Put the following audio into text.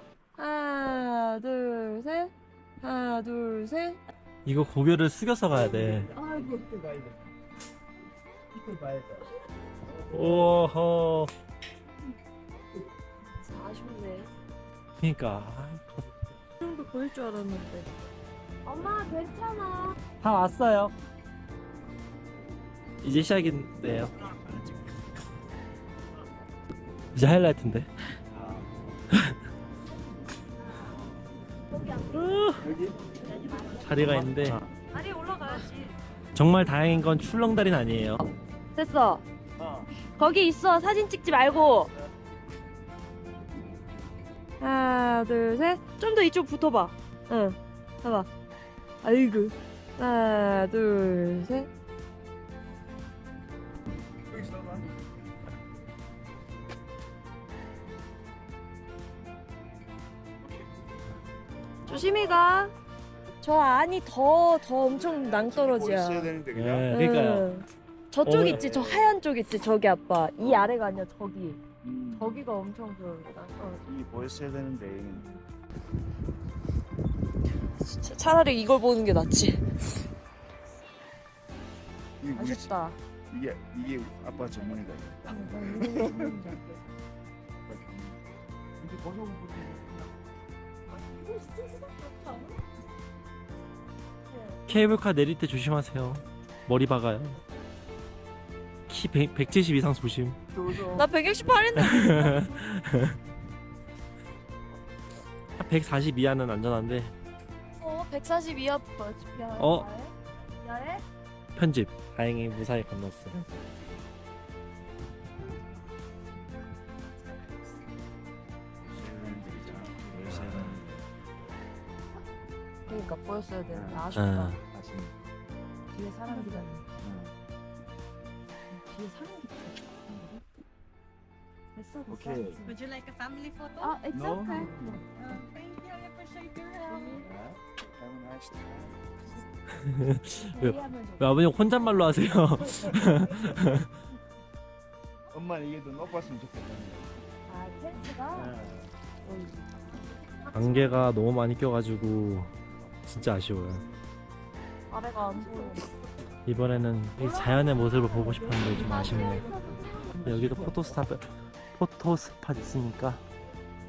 하나 둘 셋. 하나 둘 셋. 이거 고개를 숙여서 가야 돼 아이고. 이때 가야 돼. 이때 가야 돼. 오호 아쉽네. 그니까 이 정도 보일 줄 알았는데. 엄마 괜찮아. 다 왔어요 이제 시작인데요 이제 하이라이트인데 여기? 자리가 있는데 다리 올라가야지. 정말 다행인 건 출렁다리는 아니에요 됐어. 어. 거기 있어. 사진 찍지 말고. 하나, 둘, 셋. 좀 더 이쪽 붙어봐. 응. 봐봐. 아이고. 하나, 둘, 셋. 조심히 가. 저 안이 더, 더 엄청 낭떠러지야. 되는데 네, 그냥. 그러니까요 응. 저쪽 어. 있지, 저 하얀 쪽 있지, 저기 아빠. 이 아래가 아니야, 저기. 음. 저기가 엄청 그 낭떠러지. 이 보였어야 되는데. 차- 차라리 이걸 보는 게 낫지. 이게 우리 아쉽다. 이게 이게 아빠 전문이다. 이게 벗어본 케이블카 내릴 때 조심하세요 머리 박아요 키 100, 170 이상 조심 나 168인데. 140 이하는 안전한데 어, 140 이하 야래? 어? 야래? 편집 다행히 무사히 건넜어 그러니까 보였어야 되는데 응. 아쉽다. 뒤에 사람 기다려. 뒤에 사람 기다려. 됐어, 됐어. 오케이. Would you like a family photo? 아, it's No. okay. Oh, thank you. I appreciate your help. Have a nice time. 왜- 왜 아버님 혼잣말로 하세요 엄마는 이게 더 높았으면 좋겠다. 아, 펜스가? 안개가 너무 많이 껴가지고 진짜 아쉬워요 아래가 안 보여. 이번에는 이 자연의 모습을 보고 싶었는데 좀 아쉽네 여기도 포토스탑 포토스팟 있으니까